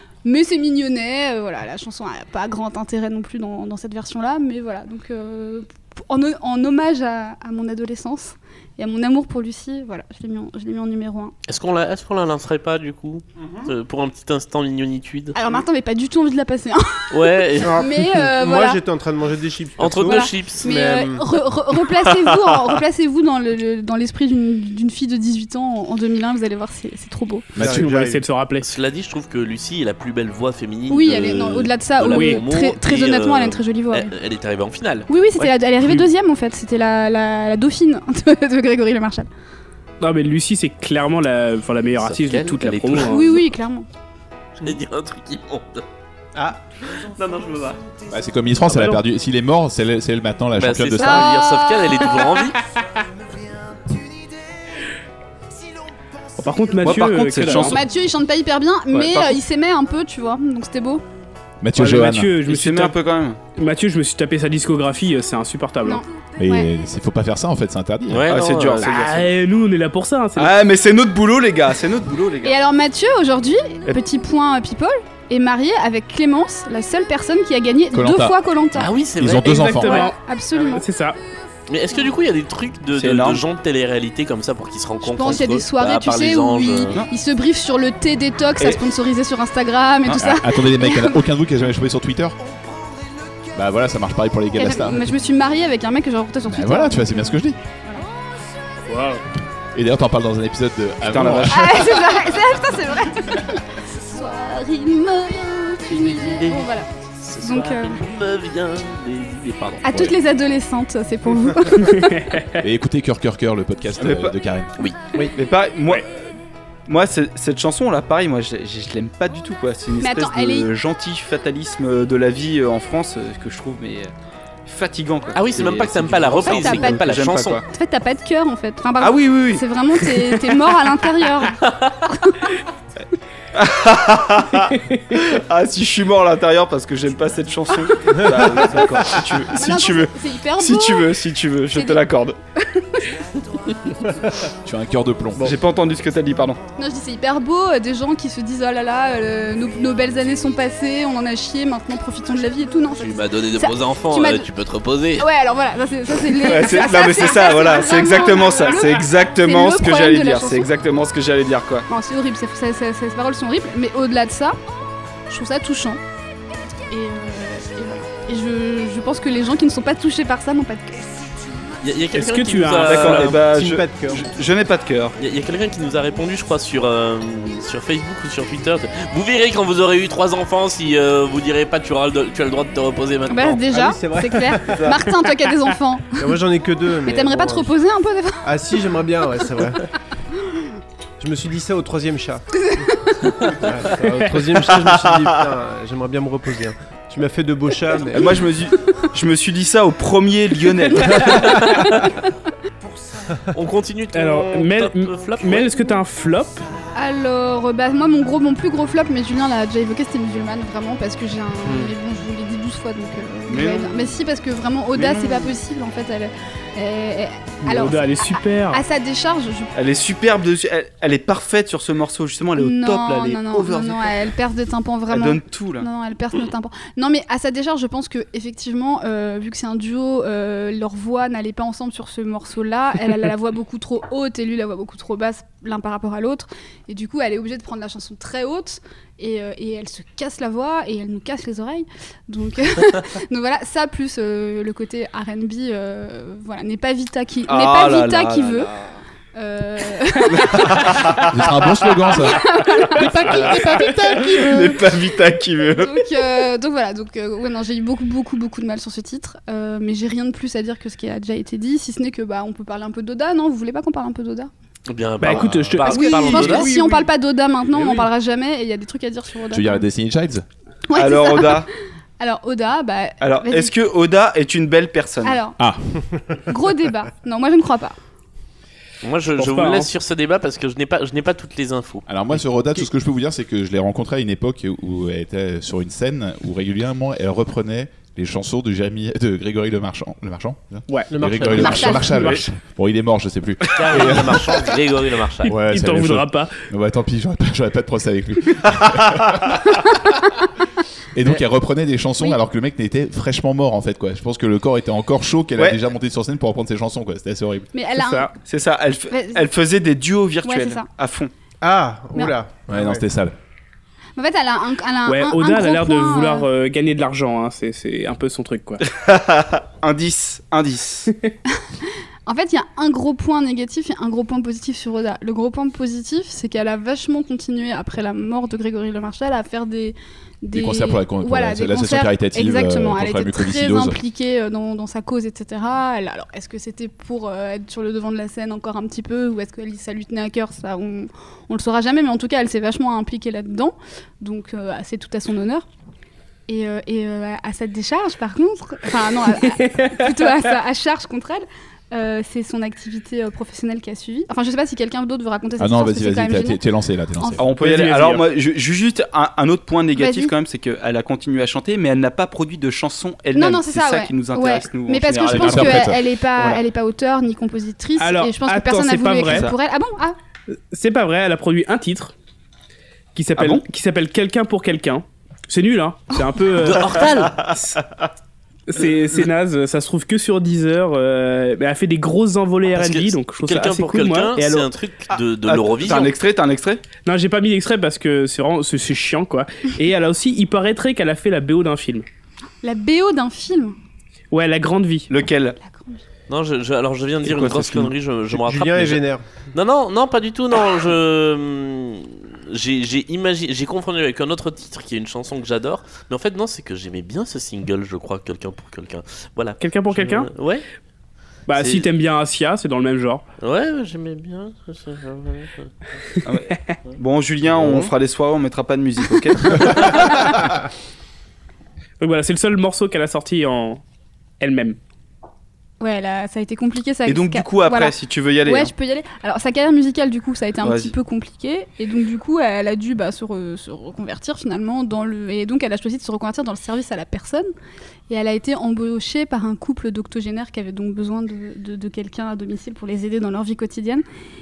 Mais c'est mignonnet, euh, voilà, la chanson n'a pas grand intérêt non plus dans, dans cette version-là, mais voilà, donc. euh, en, en hommage à, à mon adolescence, et à mon amour pour Lucie. Voilà, je l'ai mis, en- je l'ai mis en numéro 1. Est-ce qu'on la, est-ce qu'on la lancerait pas du coup Euh, Pour un petit instant mignonitude Alors Martin n'avait pas du tout envie de la passer. hein. Ouais, et- Mais euh, voilà. Moi j'étais en train de manger des chips. Entre perso. deux Voilà. chips, Mais euh, re- re- replacez-vous en- replacez-vous dans le- le- dans l'esprit d'une- d'une fille de 18 ans en, en 2001, vous allez voir, c'est c'est trop beau. Mathieu, on va essayer de se rappeler. Cela dit, je trouve que Lucie est la plus belle voix féminine. Oui, de- elle est- non, au-delà de ça, Euh, la oui, promo, très- très et, euh, honnêtement, elle a une très jolie voix, Elle, elle est arrivée en finale. Oui, oui, c'était Ouais. la- elle est arrivée deuxième en fait, c'était la, la- la dauphine de, de Grégory Le Marchal. Non, mais Lucie, c'est clairement la, enfin, la meilleure artiste de qu'elle, toute elle la est promo. toujours- hein. Oui, oui, clairement. J'ai dit un truc immonde. Ah Non, non, je me bats. Bah, c'est comme Miss France, Ah, bah elle a non. perdu. S'il est mort, c'est elle, c'est elle maintenant la Bah, championne c'est de ça, Star. je veux dire, sauf qu'elle, elle est toujours en vie. Oh, par contre, Moi, Mathieu, par contre, euh, cette quel- chanson- Mathieu, il chante pas hyper bien, Ouais, mais par euh, contre- il s'aimait un peu, tu vois, donc c'était beau. Mathieu Ouais, mais Johan. Mathieu, je me Il suis s'aimait tapé un peu quand même. Mathieu, je me suis tapé sa discographie, euh, c'est insupportable. hein. Mais il faut pas faire ça en fait, c'est interdit. hein. Ouais, Ah, non, c'est dur, euh, c'est dur, c'est dur. nous, on est là pour ça. hein, Ah, mais c'est notre boulot, les gars. C'est notre boulot, les Et gars. alors Mathieu, aujourd'hui, Et- petit point euh, people, est marié avec Clémence, la seule personne qui a gagné Koh-Lanta. deux fois Colanta. Ah oui, c'est Ils vrai. ont deux enfants. Ouais, absolument. C'est ça. euh, Mais est-ce que du coup il y a des trucs de, C'est de, énorme. de gens de télé-réalité comme ça pour qu'ils se rencontrent Je pense qu'il y a entre des eux soirées, Bah, à tu part les sais, où anges, ils, euh. ils se briefent sur le thé détox à Et- sponsoriser sur Instagram et tout ça. Ah, Attendez les mecs, y en a aucun de vous qui a jamais chopé sur Twitter Bah voilà, ça marche pareil pour les gars de la Et- star. mais je me suis mariée avec un mec que j'ai rencontré sur Bah Twitter. voilà, tu vois, c'est bien ce que je dis. Et d'ailleurs, t'en parles dans un épisode de. Putain, la vache. Ah, c'est vrai, c'est- putain, c'est vrai. Ce soir, il me vient des idées. Bon, voilà. Donc, euh, Me vient des idées, pardon. à toutes les adolescentes, c'est pour vous. Et écoutez Cœur Cœur Cœur, le podcast Mais euh, pas- de Karine. Oui. Oui, mais pareil, moi. Moi, c'est- cette chanson là, pareil, moi je, je- je l'aime pas du tout quoi. C'est une Mais espèce attends, elle de est- gentil fatalisme de la vie euh, en France euh, que je trouve mais euh, fatigant quoi. Ah oui, c'est même pas que t'aimes du pas la grand reprise, sale, c'est que quoi, t'aimes pas la que j'aime chanson. quoi. En fait, t'as pas de cœur en fait. Enfin, pardon, Ah oui, oui, oui. C'est vraiment, t'es t'es mort à l'intérieur. ah si je suis mort à l'intérieur parce que j'aime pas cette chanson. Bah, d'accord, si tu veux, si non, tu veux, c'est hyper si beau. tu veux, si tu veux, je C'est te des- l'accorde. Tu as un cœur de plomb. J'ai pas entendu ce que t'as dit, pardon. Non, je dis c'est hyper beau, euh, des gens qui se disent oh là là, euh, nos, nos belles années sont passées, on en a chié, maintenant profitons de la vie et tout. Non, ça, Tu m'as donné de Ah, Ça- beaux enfants, tu euh, m'as Oh. tu, don- peux te reposer. Ouais, alors voilà, ça c'est ça, c'est les- Ouais, c'est- ça, non mais c'est ça, ça, voilà, c'est vraiment exactement ça, le- c'est exactement c'est ce le que problème j'allais de la dire, chanson. c'est exactement ce que j'allais dire quoi. Non, c'est horrible, ça- ça- ça- ces paroles sont horribles, mais au-delà de ça, je trouve ça touchant. Et, euh, et voilà. Et je, je pense que les gens qui ne sont pas touchés par ça n'ont pas de cœur. Y a- y a quelqu'un Est-ce que qui tu nous as a- D'accord, euh, eh ben, qui- je, je- je n'ai pas de cœur. Il y a, quelqu'un qui nous a répondu, je crois, sur, euh, sur Facebook ou sur Twitter. Vous verrez quand vous aurez eu trois enfants si euh, vous direz pas tu, auras le, tu as le droit de te reposer maintenant. Bah, déjà, c'est clair. Ça. Martin, toi qui as des enfants, Et Moi j'en ai que deux. mais t'aimerais bon, pas te euh, reposer un peu des fois Ah si, j'aimerais bien, ouais, c'est vrai. Je me suis dit ça au troisième chat. Ouais, c'est vrai, au troisième chat, je me suis dit, putain, euh, j'aimerais bien me reposer. hein. Tu m'as fait de beaux chats, mais. Ah. Et moi je me suis, je me suis dit ça au premier Lionel. On continue ton Alors, Mel, top, euh, flop, Mel, ouais. est-ce que t'as un flop Alors, euh, bah, moi, mon gros, mon plus gros flop, mais Julien l'a déjà évoqué, c'était musulmane, vraiment, parce que j'ai un. Mais bon, je vous l'ai dit 12 fois, donc. euh, Hmm. Mais ouais, non. mais si, parce que vraiment, Oda, Mais c'est non. pas possible, en fait. Elle, elle- elle- Mais alors, Oda, elle est super. à, à sa décharge, je Elle est superbe dessus, elle, elle est parfaite sur ce morceau, justement, elle est au non, top là, elle est non, non, over non, the non, top. elle perd des tympans vraiment. donne tout, là. Non, non, elle perd nos tympans. Non, mais à sa décharge, je pense que effectivement, euh, vu que c'est un duo, euh, leur voix n'allait pas ensemble sur ce morceau-là. Elle, elle a la voix beaucoup trop haute et lui la voix beaucoup trop basse, l'un par rapport à l'autre. Et du coup, elle est obligée de prendre la chanson très haute et, euh, et elle se casse la voix et elle nous casse les oreilles. Donc, donc voilà, ça plus euh, le côté R&B, euh, voilà, n'est pas Vita qui, n'est Ah pas là Vita là qui là veut. là. Euh, Ce sera un bon slogan ça. n'est pas qui- n'est pas Vita qui veut. Mais pas Vita qui veut. donc, euh, donc voilà, donc euh, ouais, non, j'ai eu beaucoup, beaucoup, beaucoup de mal sur ce titre, euh, mais j'ai rien de plus à dire que ce qui a déjà été dit, si ce n'est que bah on peut parler un peu d'Oda, non Vous voulez pas qu'on parle un peu d'Oda Eh bien, Bah, parle- écoute, je te- parle- est-ce Oui, parlons je pense d'Oda. que si on parle pas d'Oda maintenant, on en parlera jamais, et il y a des trucs à dire sur Oda. Tu veux dire les Destiny Childs Ouais, c'est Alors, ça. Oda, Alors Oda, bah. alors, vas-y. est-ce que Oda est une belle personne Alors, Ah. gros débat. Non, moi je ne crois pas. Moi, je, pense je vous pas, laisse hein. sur ce débat parce que je n'ai pas, je n'ai pas toutes les infos. Alors moi sur Roda, tout ce que je peux vous dire, c'est que je l'ai rencontrée à une époque où elle était sur une scène où régulièrement elle reprenait les chansons de Jérémy, de Grégory Le Marchand, Le Marchand, c'est ça Ouais, De Le Marchal. Grégory Le Marchand. Marchal. Marchal, oui. Bon, il est mort, je sais plus. euh, Caroline Le Marchand, Grégory Le Marchand. Ouais, Il c'est t'en la même voudra chose. pas. Ouais, tant pis, j'aurais pas, j'aurais pas de procès avec lui. Et donc elle reprenait des chansons alors que le mec n'était fraîchement mort en fait quoi. Je pense que le corps était encore chaud qu'elle Ouais. a déjà monté sur scène pour reprendre ses chansons quoi. C'était assez horrible. Mais elle a C'est un- ça, c'est ça. Elle, f- Ouais, c'est- elle faisait des duos hein. Ouais, virtuels c'est ça. à fond. Ah, Mais- oula. Ouais, non, c'était sale. En fait, elle a un. Elle a un- Ouais, un- un Oda elle a gros l'air de point, vouloir euh, euh, gagner de l'argent, hein. c'est- c'est un peu son truc quoi. indice, indice. En fait, il y a un gros point négatif et un gros point positif sur Oda. Le gros point positif, c'est qu'elle a vachement continué, après la mort de Grégory Le Marchal, à faire des. Des concerts pour la- pour la- des la session concerts. caritative, Exactement, euh, elle contre la était très mucoviscidose. impliquée euh, dans, dans sa cause, etc. Elle- alors, est-ce que c'était pour euh, être sur le devant de la scène encore un petit peu, ou est-ce que ça lui tenait à cœur Ça, on, on le saura jamais, mais en tout cas, elle s'est vachement impliquée là-dedans. Donc, euh, c'est tout à son honneur. Et, euh, et, euh, à sa décharge, par contre, enfin non, à- à- plutôt à, sa, à charge contre elle, euh, c'est son activité euh, professionnelle qui a suivi. Enfin, je sais pas si quelqu'un d'autre veut raconter cette Ah non, histoire, parce vas-y, que c'est quand vas-y, même t'es- gênant. t'es- t'es lancé là, t'es lancé. Alors, Ah, on peut y aller. Vas-y, hein. Alors, vas-y. moi, je- ju- juste un, un autre point négatif Vas-y. quand même, c'est qu'elle a continué à chanter, mais elle n'a pas produit de chansons Non, elle-même. non, c'est C'est ça, ça, ouais. qui nous intéresse, Ouais. nous. Mais en parce que je général. pense Interprète. qu'elle n'est pas, Voilà. elle est pas auteur ni compositrice, Alors, et je pense que attends, personne n'a c'est pas voulu écrire vrai. pour elle. Ah bon Ah, C'est pas vrai, elle a produit un titre qui s'appelle Ah bon qui s'appelle Quelqu'un pour quelqu'un. C'est nul hein. C'est un peu euh, De Hortal c'est c'est naze, ça se trouve que sur Deezer euh, mais elle a fait des grosses envolées Ah, Parce que R&B donc je trouve ça Quelqu'un assez pour cool moi quelqu'un, Et c'est alors- un truc de, de Ah, l'Eurovision. t'as un extrait, t'as un extrait Non, j'ai pas mis d'extrait parce que c'est vraiment c'est c'est chiant quoi. Et elle a aussi il paraîtrait qu'elle a fait la BO d'un film. la BO d'un film. Ouais, La Grande Vie. Lequel Non, je, je- alors je viens de C'est dire quoi une ce grosse film connerie, je, je me rattrape. Julien mais est je- vénère. Non, non, non, pas du tout, non. Je. hum, J'ai j'ai imagi- j'ai confondu avec un autre titre qui est une chanson que j'adore. Mais en fait, non, c'est que j'aimais bien ce single, je crois, Quelqu'un pour quelqu'un. Voilà. Quelqu'un pour Je- quelqu'un Ouais. Bah C'est- si t'aimes bien Asia, c'est dans le même genre. Ouais, ouais, j'aimais bien. Ah ouais. Bon, Julien, on fera des soirées, on mettra pas de musique, ok Donc voilà, c'est le seul morceau qu'elle a sorti en elle-même. Ouais, là, ça a été compliqué. Ça Et donc, ca- du coup, après, voilà. si tu veux y aller, Ouais, hein. je peux y aller. Alors, sa carrière musicale, du coup, ça a été un Vas-y. petit peu compliqué. Et donc, du coup, elle a dû bah, se, re- se reconvertir finalement dans le. Et donc, elle a choisi de se reconvertir dans le service à la personne. Et elle a été embauchée par un couple d'octogénaires qui avait donc besoin de, de- de quelqu'un à domicile pour les aider dans leur vie quotidienne.